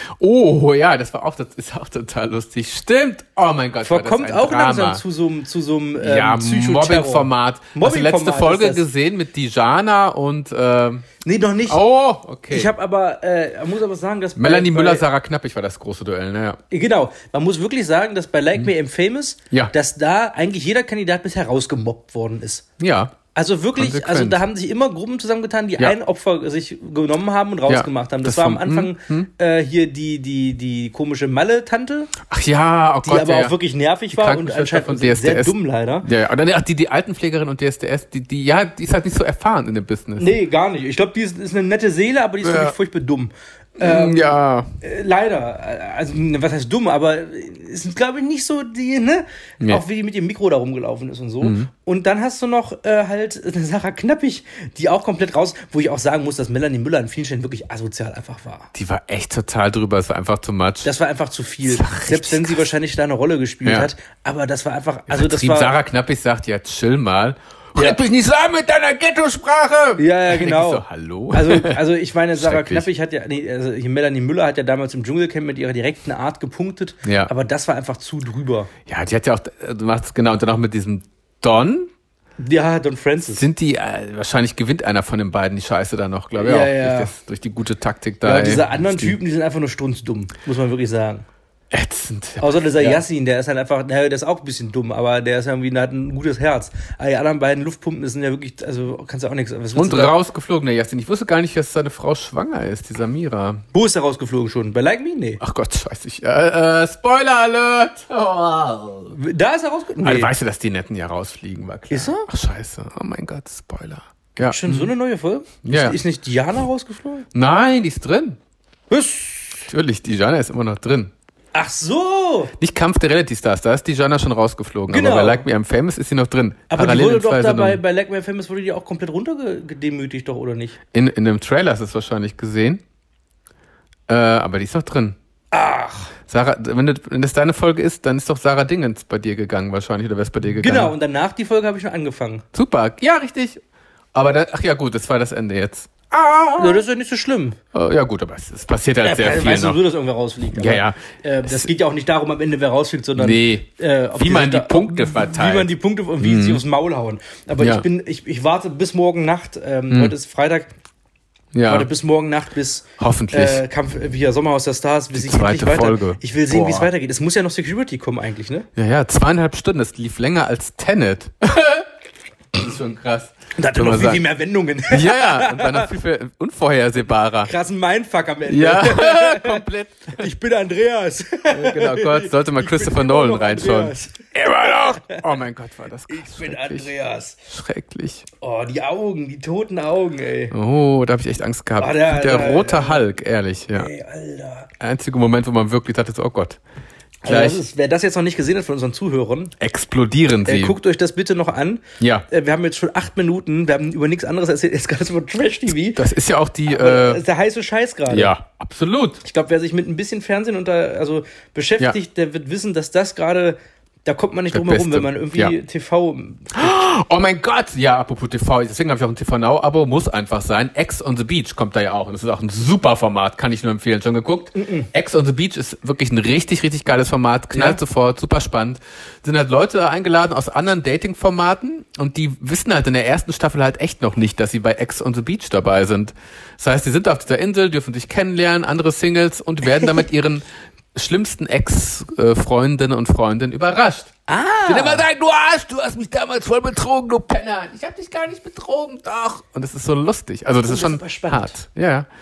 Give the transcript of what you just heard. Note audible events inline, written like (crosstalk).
Oh ja, das war auch, das ist auch total lustig. Stimmt. Oh mein Gott, war das Verkommt ein auch Drama. langsam zu so einem zu so einem ähm, ja, Psychoterror. Mobbing-Format. Hast du Mobbing-Format letzte ist Folge das. gesehen mit Dijana und ähm, Nee, noch nicht. oh, okay. Ich habe aber, äh, man muss aber sagen, dass bei- Melanie bei- Müller, Sarah Knappig war das große Duell, ne? naja. Genau, man muss wirklich sagen, dass bei Like Me I'm Famous, Hm. Ja. dass da eigentlich jeder Kandidat bisher rausgemobbt worden ist. Ja. Also wirklich, Konsequent. also da haben sich immer Gruppen zusammengetan, die Ja. ein Opfer sich genommen haben und rausgemacht haben. Das, Das hm, war am vom- Anfang äh, hier die, die, die komische Malle-Tante, Ach ja, oh die Gott. aber ja, ja. auch wirklich nervig war und Krankenschwester anscheinend von sehr DSDS. dumm leider. Ja, ja. Und dann ach, die, die Altenpflegerin und DSDS, die, die, ja, die ist halt nicht so erfahren in dem Business. Nee, gar nicht. Ich glaube, die ist, ist eine nette Seele, aber die ist Ja. wirklich furchtbar dumm. ja. Äh, leider. Also, ne, was heißt dumm, aber ist, glaube ich, nicht so die, ne? Nee. Mhm. Auch wie die mit dem Mikro da rumgelaufen ist und so. Und dann hast du noch äh, halt (laughs) eine Sarah Knappig, die auch komplett raus, wo ich auch sagen muss, dass Melanie Müller an vielen Stellen wirklich asozial einfach war. Die war echt total drüber, es war einfach too much. Das war einfach zu viel. war richtig Selbst wenn sie wahrscheinlich da eine Rolle gespielt Ja. hat. Aber das war einfach, also das Trieb war. Sarah Knappig sagt, ja, chill mal. Ja. Red mich nicht so an mit deiner Ghetto-Sprache. Ja, Dann ja, denk ich genau. So, Hallo? Also, also ich meine, Sarah Schrecklich. Knappig hat ja, nee, also hier Melanie Müller hat ja damals im Dschungelcamp mit ihrer direkten Art gepunktet, Ja. aber das war einfach zu drüber. ja, die hat ja auch, du machst genau, und dann auch mit diesem Don, Ja, Don Francis. sind die, äh, wahrscheinlich gewinnt einer von den beiden die Scheiße dann noch, glaube ich, Ja, auch ja. Durch, das, durch die gute Taktik da. Ja, ey. diese anderen Ist die Typen, die sind einfach nur strunzdumm, muss man wirklich sagen. Ätzend. Außer dieser Ja. Yassin, der ist halt einfach, naja, der ist auch ein bisschen dumm, aber der ist irgendwie, der hat ein gutes Herz. Aber die anderen beiden Luftpumpen das sind ja wirklich, also kannst du auch nichts. Was willst Und du da- rausgeflogen, der Jasin. Ich wusste gar nicht, dass seine Frau schwanger ist, die Samira. Wo ist er rausgeflogen schon? Bei Like Me? Nee. Ach Gott, scheiße. Ich, äh, äh, Spoiler Alert! Oh. Da ist er rausgeflogen. Also, Nee. weißt du, dass die Netten ja rausfliegen, war klar. Ist er? Ach scheiße. Oh mein Gott, Spoiler. Ja. Schon so eine neue Folge? Ja. Ist, ist nicht Diana rausgeflogen? Nein, die ist drin. Was? Natürlich, die Jana ist immer noch drin. Ach so! Nicht Kampf der Reality Stars, da ist die Jana schon rausgeflogen. Genau. Aber bei Like Me I'm Famous ist sie noch drin. Aber die wurde in zwei doch da bei, Sendungen. bei Like Me Famous wurde die auch komplett runtergedemütigt, doch, oder nicht? In, in einem Trailer hast du es wahrscheinlich gesehen. Äh, aber die ist noch drin. Ach. Sarah, wenn, du, wenn das deine Folge ist, dann ist doch Sarah Dingens bei dir gegangen wahrscheinlich. Oder wer ist bei dir gegangen? Genau, und danach die Folge habe ich schon angefangen. Super. Ja, richtig. Aber da, ach ja gut, das war das Ende jetzt. Ah. Ja, das ist ja nicht so schlimm. Äh, ja gut, aber es, es passiert halt sehr Ja, viel Äh, weißt noch. du, dass irgendwer rausfliegt. ja, aber, ja. Äh, das geht ja auch nicht darum, am Ende wer rausfliegt, sondern Nee. äh, ob Wie man sich die da- Punkte Wie verteilt. Mhm. man die Punkte und wie sie aufs Maul hauen. Aber Ja. Mhm. ich bin, ich, ich warte bis morgen Nacht. Ähm, Heute ist Freitag. ja. Warte bis morgen Nacht, bis Hoffentlich. äh, Kampf äh, wie ja, Sommerhaus der Stars, bis ich zweite endlich weiter. Folge. Ich will sehen, wie es Boah. weitergeht. Es muss ja noch Security kommen eigentlich, ne? Ja, ja, zweieinhalb Stunden. Das lief länger als (laughs) Tenet. das ist schon krass. Und da hat Kann er noch man viel, sagen. viel (laughs) mehr Wendungen. Ja, ja, und war noch viel, viel unvorhersehbarer. Krassen Mindfuck am Ende. Ja, (laughs) komplett. Ich bin Andreas. Genau, Gott, sollte mal Christopher bin immer Nolan noch reinschauen. Andreas. Immer noch! Oh mein Gott, war das krass. Ich bin schrecklich. (laughs) Andreas. Schrecklich. Oh, die Augen, die toten Augen, ey. Oh, da habe ich echt Angst gehabt. Ah, der- der, der- rote Hulk, ehrlich, ja. Ey, Alter. Einziger Moment, wo man wirklich dachte, so, oh Gott. Also Gleich das ist, wer das jetzt noch nicht gesehen hat von unseren Zuhörern, explodieren äh, sie. guckt euch das bitte noch an. Ja. Äh, wir haben jetzt schon acht Minuten, wir haben über nichts anderes erzählt, jetzt gerade über Trash-TV. das ist ja auch die, Das äh, ist der heiße Scheiß gerade. ja, absolut. Ich glaube, wer sich mit ein bisschen Fernsehen unter, also beschäftigt, der wird wissen, dass das gerade, da kommt man nicht Der drum herum, Beste. wenn man irgendwie Ja. TV. Oh mein Gott, ja, apropos TV, deswegen habe ich auch ein TV Now Abo, muss einfach sein. Ex on the Beach kommt da ja auch und das ist auch ein super Format, kann ich nur empfehlen. Schon geguckt? Ex on the Beach ist wirklich ein richtig richtig geiles Format, knallt Ja. sofort, super spannend. Sind halt Leute eingeladen aus anderen Dating Formaten und die wissen halt in der ersten Staffel halt echt noch nicht, dass sie bei Ex on the Beach dabei sind. Das heißt, die sind auf dieser Insel, dürfen sich kennenlernen, andere Singles und werden damit ihren schlimmsten Ex-Freundinnen und äh, Freunden überrascht. Die dann Ah. immer sagen, du Arsch, du hast mich damals voll betrogen, du Penner. Ich hab dich gar nicht betrogen, doch. Und das ist so lustig. Also das ist das schon war spannend. hart. Ja, ja.